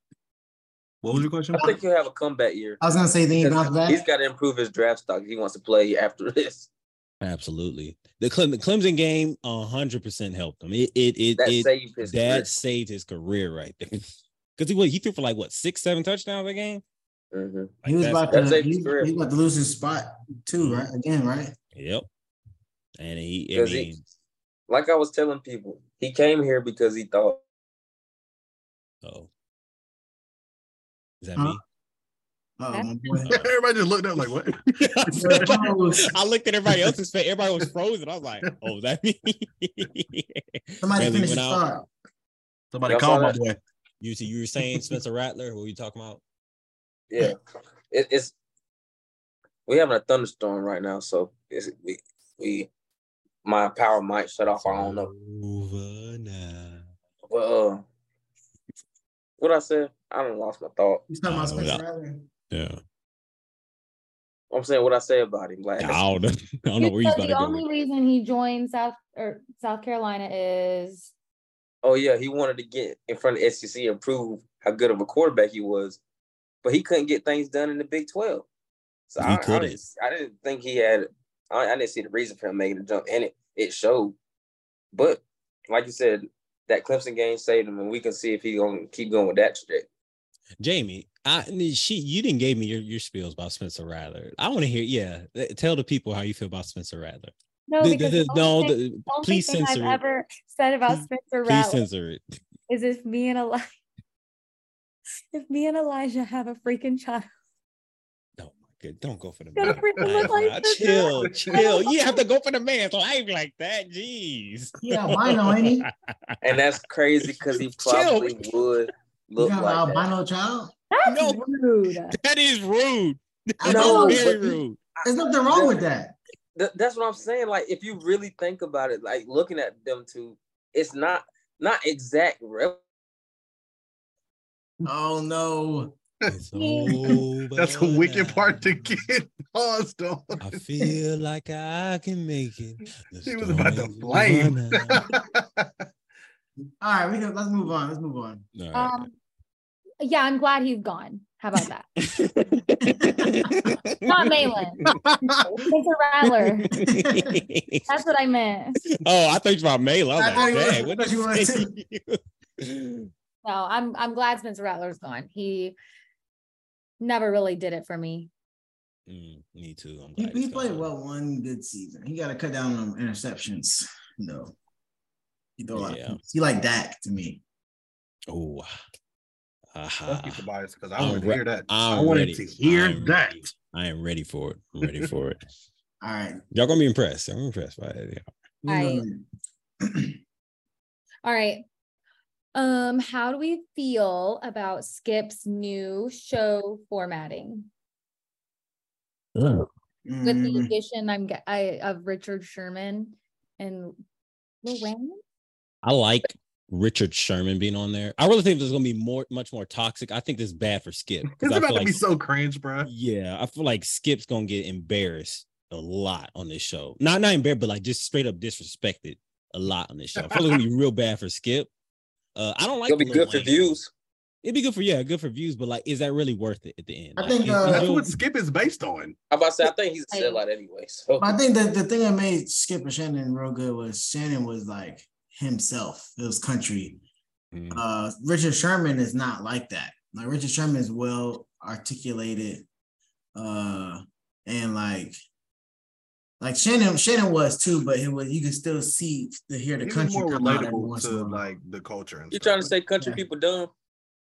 What was your question? I think he'll have a comeback year. I was gonna say then he bounced back. He's got to improve his draft stock. if He wants to play after this. absolutely. The, Clem, the Clemson game, hundred percent helped him. It it it That it- saved his. that That's saved his career right there. Because he what he threw for like what six seven touchdowns a game. hmm Like, He was that's- about that's to a he, he script. was about to lose his spot too, right? Again, right? Yep. And he, I Because he, mean, like I was telling people, he came here because he thought oh, is that Huh? me? Oh, my boy. Everybody just looked up like what? I looked at everybody else's face. Everybody was frozen. I was like, "Oh, is that me?" Somebody Really finish the went out. start. Somebody Y'all called saw my that? boy. You see, you were saying Spencer Rattler. Who are you talking about? yeah, it, it's we having a thunderstorm right now, so it's, we we my power might shut off. I don't know, Over now. but uh, what I said, I don't lost my thought. You talking Nah, about no, Spencer no. Rattler? Yeah, I'm saying what I say about him. I Like, don't know. I don't know where he's So about to the go. only reason he joined South or South Carolina is oh yeah, he wanted to get in front of SEC and prove how good of a quarterback he was, but he couldn't get things done in the Big Twelve. So He I, I couldn't. didn't, I didn't think he had. I, I didn't see the reason for him making the jump, and it it showed. But like you said, that Clemson game saved him, and we can see if he gonna keep going with that today. Jamie, I she you didn't give me your, your spiels about Spencer Rattler. I want to hear. Yeah, th- tell the people how you feel about Spencer Rattler. no. Th- because th- the no, only thing- th- the only please thing censor I've it. ever said about Please- Spencer Please Rattler censor it. is if me and Elijah, if me and Elijah have a freaking child, No, Oh my good. Don't go for the Gotta man. freaking I ain't look like gonna- this chill, now. chill. You have to go for the man. So I ain't like that. Jeez. Yeah, albino, ain't he? And that's crazy because he probably would You look got an like that. albino child? that's No. rude. That is rude. That No, is very but you- rude. There's nothing wrong with that. Th- that's what I'm saying. Like if you really think about it, like looking at them two, it's not not exact rep. Oh no. It's over That's a wicked now. part to get paused on. I feel like I can make it. The He was about to storm is blame. over now. All right, we can let's move on. Let's move on. All right. Um, yeah, I'm glad he's gone. How about that? Not Malin. Spencer Rattler. That's what I meant. oh, I think about Mela. I thought I you was were- like, dang, what I thought you the fuck? No, I'm I'm glad Spencer Rattler's gone. He never really did it for me. Mm, me too. I'm He, glad he he's played gone. well one good season. He gotta cut down on interceptions, though. He throw a lot of Yeah. picks. he like Dak to me. Oh, ah. aha. Fuck you, Tobias, because I I'm wanted to re- hear that. I'm I wanted ready. to hear I'm that. ready. I am ready for it. I'm ready for it. All right. Y'all gonna be impressed. I'm impressed by it. moving All right. All right. Um, how do we feel about Skip's new show formatting Ugh. with the Mm, addition I'm ge- I of Richard Sherman and Lil Wayne? I like Richard Sherman being on there. I really think there's gonna be more, much more toxic. I think this is bad for Skip. 'cause It's I about feel to be like- so cringe, bro. Yeah, I feel like Skip's gonna get embarrassed a lot on this show. Not not embarrassed, but like just straight up disrespected a lot on this show. I feel like it's gonna be real bad for Skip. Uh, I don't like It'll be the Lil good for Wayne. views. It'd be good for yeah, good for views, but like, is that really worth it at the end? I Like, think, is- uh, is That's your- what Skip is based on. I'm about to say I think he's a Right. sellout anyway. So I think that the thing that made Skip and Shannon real good was Shannon was like himself. It was country. Mhm. Uh, Richard Sherman is not like that. Like Richard Sherman is well articulated, uh, and like, like Shannon, Shannon was too, but it was you could still see to hear the He's country more come out every relatable once in a to while. like the culture. And you're stuff. trying to say country Yeah. people dumb?